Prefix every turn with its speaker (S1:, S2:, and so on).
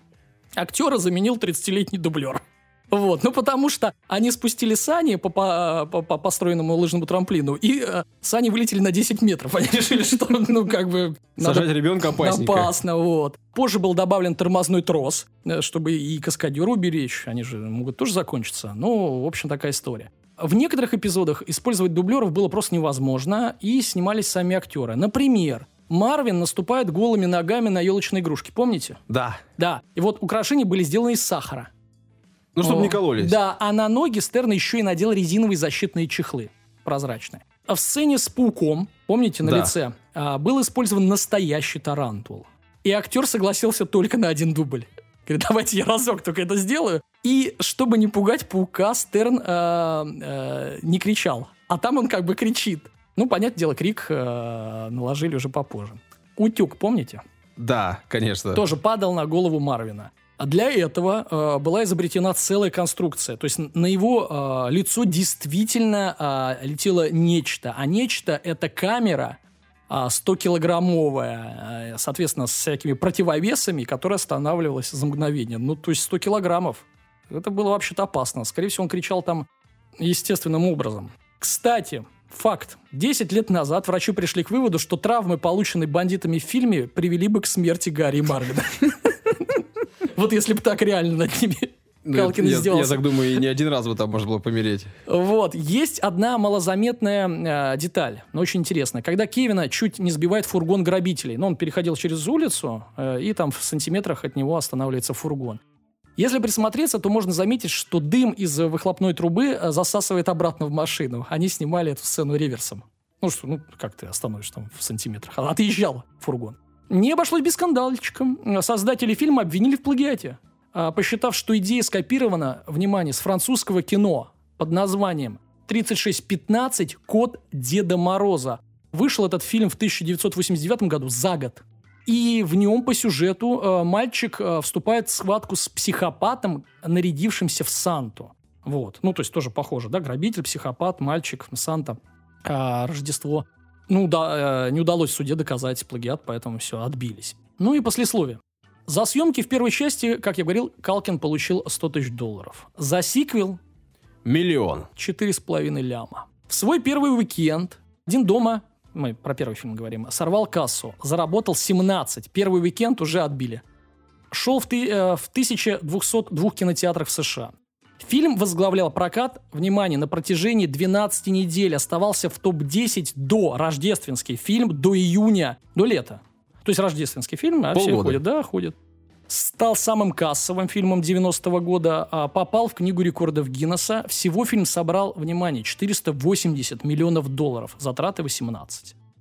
S1: да. Актера заменил 30-летний дублер. Вот, ну потому что они спустили сани по, по, по- по построенному лыжному трамплину, и э, сани вылетели на 10 метров. Они решили, что, ну, как бы... надо
S2: Сажать ребенка опасненько.
S1: Опасно, вот. Позже был добавлен тормозной трос, э, чтобы и каскадера уберечь. Они же могут тоже закончиться. Ну, в общем, такая история. В некоторых эпизодах использовать дублеров было просто невозможно, и снимались сами актеры. Например, Марвин наступает голыми ногами на елочные игрушки, помните?
S2: Да.
S1: Да. И вот украшения были сделаны из сахара.
S2: Ну, чтобы не кололись.
S1: Да, а на ноги Стерн еще и надел резиновые защитные чехлы, прозрачные. А в сцене с пауком, помните, на
S2: Да.
S1: лице, а, был использован настоящий тарантул. И актер согласился только на один дубль. Говорит, давайте я разок только это сделаю. И чтобы не пугать паука, Стерн э, э, не кричал. А там он как бы кричит. Ну, понятное дело, крик э, наложили уже попозже. Утюг, помните?
S2: Да, конечно.
S1: тоже падал на голову Марвина. А для этого э, была изобретена целая конструкция. То есть на его э, лицо действительно э, летело нечто. А нечто — это камера а, 100-килограммовая, э, соответственно, с всякими противовесами, которая останавливалась за мгновение. Ну, то есть 100 килограммов. Это было вообще-то опасно. Скорее всего, он кричал там естественным образом. Кстати, факт. 10 лет назад врачи пришли к выводу, что травмы, полученные бандитами в фильме, привели бы к смерти Гарри Марвина. Вот если бы так реально над ними
S2: Ну,
S1: Калкин
S2: я, я так думаю, и не один раз бы там можно было помереть.
S1: Вот. Есть одна малозаметная э, деталь, но очень интересная. Когда Кевина чуть не сбивает фургон грабителей, ну, он переходил через улицу, э, и там в сантиметрах от него останавливается фургон. Если присмотреться, то можно заметить, что дым из выхлопной трубы э, засасывает обратно в машину. Они снимали эту сцену реверсом. Ну что, ну как ты остановишь там в сантиметрах? А Отъезжал фургон. Не обошлось без скандальчиком. Создатели фильма обвинили в плагиате, а, посчитав, что идея скопирована, внимание, с французского кино под названием «3615. Код Деда Мороза». Вышел этот фильм в 1989 году, за год. И в нем по сюжету э, мальчик э, вступает в схватку с психопатом, нарядившимся в Санту. Вот. Ну, то есть тоже похоже, да? Грабитель, психопат, мальчик, Санта, а, Рождество. Ну, да, э, не удалось в суде доказать плагиат, поэтому все, отбились. Ну и послесловие. За съемки в первой части, как я говорил, Калкин получил 100 тысяч долларов. За сиквел
S2: Миллион.
S1: 4,5 ляма. В свой первый уикенд «Один дома», мы про первый фильм говорим, сорвал кассу, заработал 17. Первый уикенд уже отбили. Шел в, ты- э, в 1202 кинотеатрах в США. Фильм возглавлял прокат, внимание, на протяжении 12 недель оставался в топ-10 до рождественский фильм, до июня, до лета. То есть рождественский фильм, а все
S2: Полгода.
S1: ходят, да, ходят. стал самым кассовым фильмом 90-го года, а попал в книгу рекордов Гиннесса. Всего фильм собрал, внимание, 480 миллионов долларов, затраты 18.